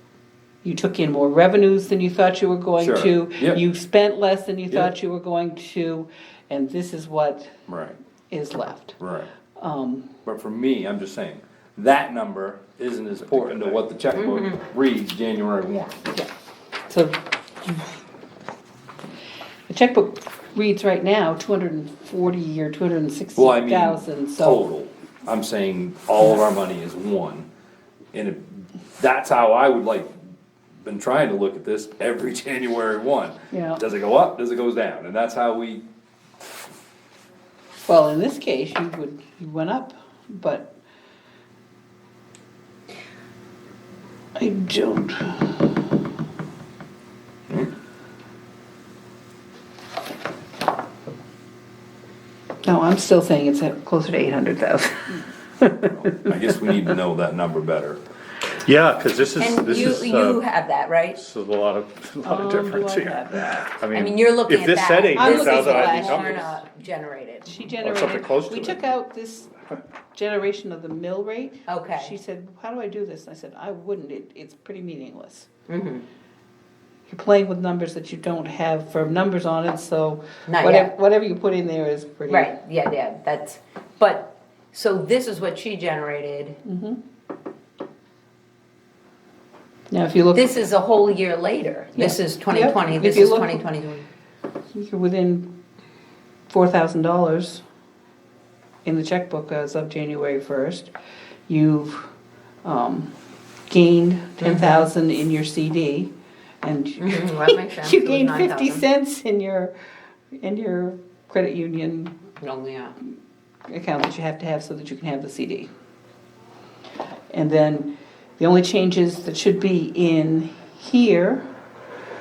you took in more revenues than you thought you were going Sure. to. Yeah. You spent less than you Yeah. thought you were going to, and this is what Right, is left. right. Um, But for me, I'm just saying, that number isn't as important to what the checkbook Mm-hmm. reads January one. Yeah. So the checkbook reads right now, two hundred and forty or two hundred and sixty Well, I mean, thousand, so. total. I'm saying all of our money is one. And if- that's how I would like, been trying to look at this every January one. Yeah. Does it go up? Does it go down? And that's how we, Well, in this case, you would, you went up, but I don't, Hmm. no, I'm still saying it's at closer to eight hundred thousand. I guess we need to know that number better. Yeah, cause this is, And this you, is, you uh, have that, right? this is a lot of, a lot Um, of do difference I here. have that? I I mean, you're looking If at this that. said eight I'm hundred looking at thousand, I'd that. be I'm numbers. Warrant Generated. She Or Oh, something generated, close we to took it. out this generation of the mill rate. Okay. She said, how do I do this? And I said, I wouldn't, it, it's pretty meaningless. Mm-hmm. You're playing with numbers that you don't have firm numbers on it, so Not whatever, yet. whatever you put in there is pretty. Right, yeah, yeah, that's, but, so this is what she generated. Mm-hmm. Now, if you look, This is a whole year later. This Yeah. is twenty twenty, If this you is look- Mm-hmm. twenty twenty-one. you're within four thousand dollars in the checkbook as of January first. You've, um, gained ten thousand in your CD and That makes sense. You It was gained fifty 9,000. cents in your, in your credit union Only, yeah. account that you have to have so that you can have the CD. And then the only changes that should be in here